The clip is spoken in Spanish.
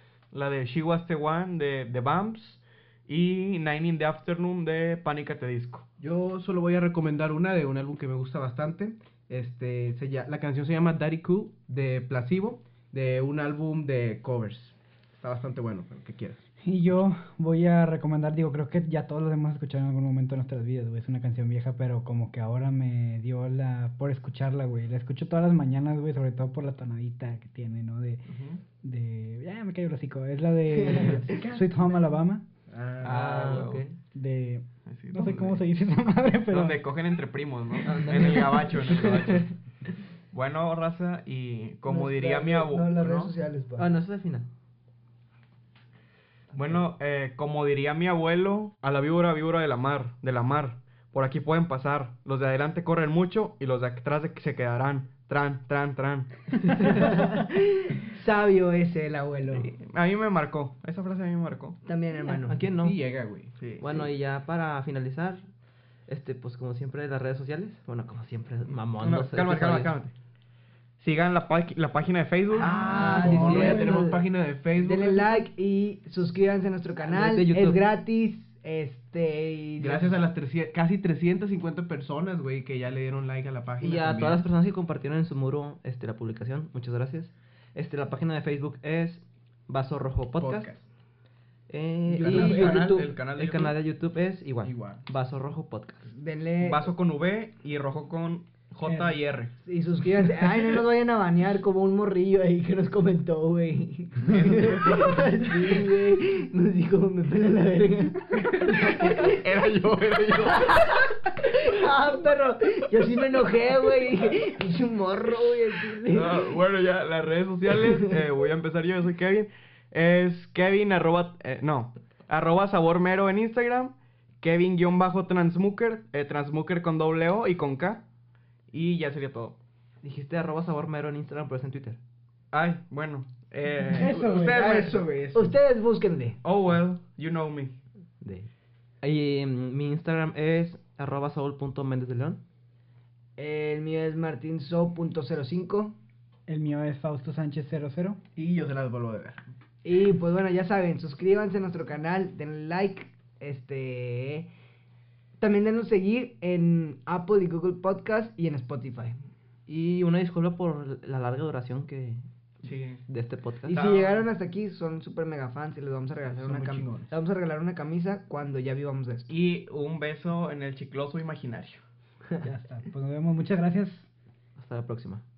La de She Was The One de The Bumps y Nine in the Afternoon de Panic at the Disco. Yo solo voy a recomendar una de un álbum que me gusta bastante. Este, se lla- la canción se llama Daddy Cool de Placebo, de un álbum de covers. Está bastante bueno, pero que quieras. Y yo voy a recomendar, digo, creo que ya todos los hemos escuchado en algún momento de nuestras vidas, güey. Es una canción vieja, pero como que ahora me dio la por escucharla, güey. La escucho todas las mañanas, güey, sobre todo por la tonadita que tiene, ¿no? De, de, ya me cayó el hocico. Es la de Sweet Home Alabama, Ah, ok. huevo. de Así, no sé donde- cómo se dice esa madre, pero Donde cogen entre primos, ¿no? Ándale. en el gabacho, en el gabacho. Bueno, raza, y como diría mi abuelo, No, las redes pues. ¿no? sociales, pa. Ah, no, eso es al final. Bueno, eh, como diría mi abuelo, a la víbora, víbora de la mar, de la mar. Por aquí pueden pasar. Los de adelante corren mucho y los de atrás de- se quedarán. Tran, tran, tran. Sabio ese el abuelo. A mí me marcó. Esa frase a mí me marcó. También, hermano. ¿A quién no? Sí llega, güey. Sí. Bueno, y ya para finalizar, este, pues como siempre, las redes sociales. Bueno, como siempre, mamón. No, los calma, calma, episodios. cálmate. Sigan la, paqui- la página de Facebook. Ah, Ah, sí, no, sí, ya no, tenemos no. página de Facebook. Denle like y suscríbanse a nuestro Ah, canal. de YouTube. Es gratis. Este. y- Gracias a las 300 casi 350 personas, güey, que ya le dieron like a la página. Y a también. todas las personas que compartieron en su muro este, la publicación, muchas gracias. Este, la página de Facebook es Vaso Rojo Podcast. Eh, Y y el en canal- YouTube- el canal de el YouTube. canal de YouTube es igual, Igual. Vaso Rojo Podcast. Denle. Vaso con V y rojo con J y R. Eh. Y suscríbanse. Ay, no nos vayan a banear como un morrillo ahí que nos comentó, güey. Sí, güey. Nos dijo, me pela la verga. Era yo, era yo. Ah, perro. Yo sí me enojé, güey. Dije, "Pinche morro, güey. al chile". Ah, bueno, ya, las redes sociales, eh, voy a empezar yo, yo soy Kevin. Es Kevin, arroba, eh, no, arroba sabor mero en Instagram, Kevin guión bajo transmuker, eh, transmuker con doble O y con K, y ya sería todo. Dijiste arroba sabor mero en Instagram, pero es en Twitter. Ay, bueno, eh, Eso, güey, ah, ustedes me- Ah, Eso, güey. eso. Ustedes búsquenle. Oh, well, you know me. De. Y mm, mi Instagram es arroba saúl.méndez de león. El mío es martinso.05. El mío es Fausto Sánchez 00. Y yo se las vuelvo a ver. Y pues bueno, ya saben, suscríbanse a nuestro canal, denle like, este también denos seguir en Apple y Google Podcast y en Spotify. Y una disculpa por la larga duración que Sí. de este podcast. Y si Chao. llegaron hasta aquí, son super mega fans y les vamos a regalar Son una muy camisa. chingones. Les vamos a regalar una camisa cuando ya vivamos de esto. Y un beso en el chicloso imaginario. Ya está. Pues nos vemos. Muchas gracias. Hasta la próxima.